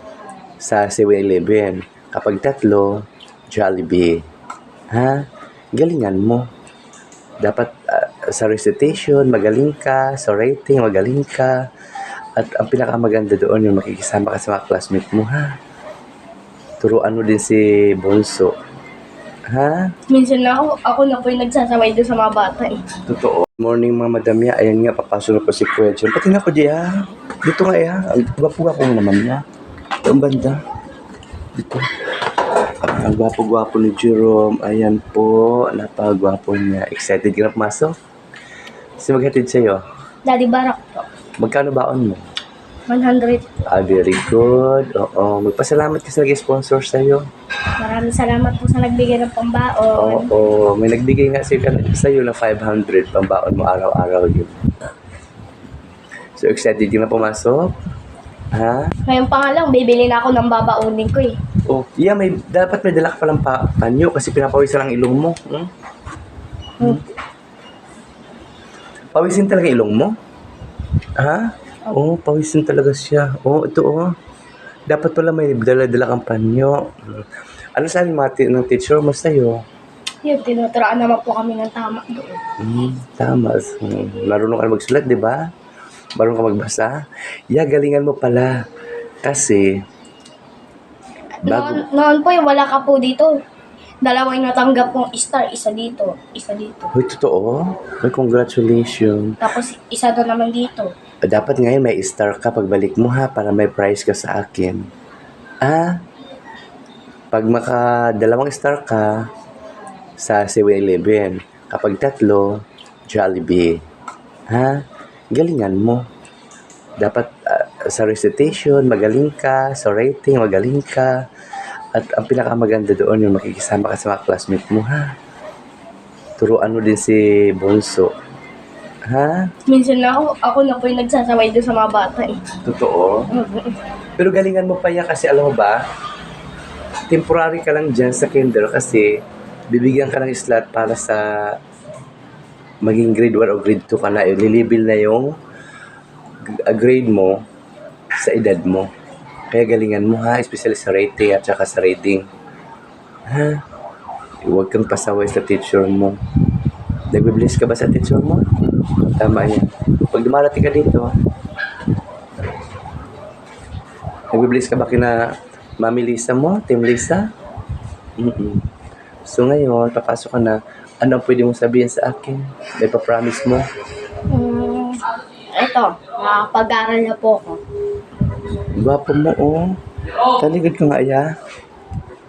sa 7-Eleven. Kapag tatlo, Jollibee. Ha? Galingan mo. Dapat ah, sa recitation, magaling ka. Sa rating, magaling ka. At ang pinakamaganda doon yung makikisama ka sa mga classmate mo, ha? Turuan mo din si Bonso. Ha? Minsan na ako, ako na po yung nagsasaway doon sa mga bata eh. Totoo. Morning mga madamya. Ayan nga, papasok na po si John. Pati na ko diya. Dito nga ya. Ang gwapo-gwapo mo naman niya. Ang banda. Dito. Ang gwapo-gwapo ni Jerome. Ayan po. Napagwapo niya. Excited ka na pumasok? Kasi maghatid sa'yo. Daddy Barak po. Magkano baon mo? 100. Ah, very good. Oo. Magpasalamat ka sa nag-sponsor sa'yo. Maraming salamat po sa nagbigay ng pambaon. Oo. May nagbigay nga sa'yo, sa'yo ng 500 pambaon mo araw-araw yun. So, excited ka na pumasok? Ha? Ngayon pa nga lang, bibili na ako ng babaunin ko eh. Oh, yeah, may, dapat may dala ka palang pa, panyo kasi pinapawisan ang ilong mo. Hmm? Hmm. Pawisin talaga ilong mo? Ha? Oo, oh, pawisin talaga siya. Oo, oh, ito oh. Dapat pala may dala-dala kang panyo. Hmm. Ano sabi mga ti- ng teacher mo sa'yo? Yun, tinuturaan naman po kami ng tama doon. Hmm, tama. Hmm, marunong ka na magsulat, di ba? Marunong ka magbasa? Yeah, galingan mo pala. Kasi, Noon, bago, noon po eh, wala ka po dito. Dalawa yung natanggap kong star, isa dito, isa dito. Hoy, totoo? Hoy, congratulations. Tapos isa doon naman dito. Dapat ngayon may star ka pagbalik mo ha, para may prize ka sa akin. Ah, pag maka dalawang star ka sa 7-Eleven, kapag tatlo, Jollibee. Ha? Galingan mo. Dapat ah, sa recitation, magaling ka. Sa rating, magaling ka. At ang pinakamaganda doon yung makikisama ka sa mga classmate mo, ha? Turuan mo din si Bonso. Ha? Minsan na ako, ako na po yung nagsasaway doon sa mga bata eh. Totoo? Pero galingan mo pa yan kasi alam mo ba, temporary ka lang dyan sa kinder kasi bibigyan ka ng slot para sa maging grade 1 o grade 2 ka na. Lilibil na yung uh, grade mo sa edad mo. Kaya galingan mo ha, especially sa rating at saka sa reading. Ha? Huwag kang pasaway sa teacher mo. Nagbe-bless ka ba sa teacher mo? Tama yan. Pag dumarating ka dito, Nagbe-bless ka ba kina Mami Lisa mo? Team Lisa? mm So ngayon, papasok ka na. Ano ang pwede mong sabihin sa akin? May pa-promise mo? Hmm, ito, nakapag-aral na po ako. Gwapo mo, oh. Talikod ka nga, Aya.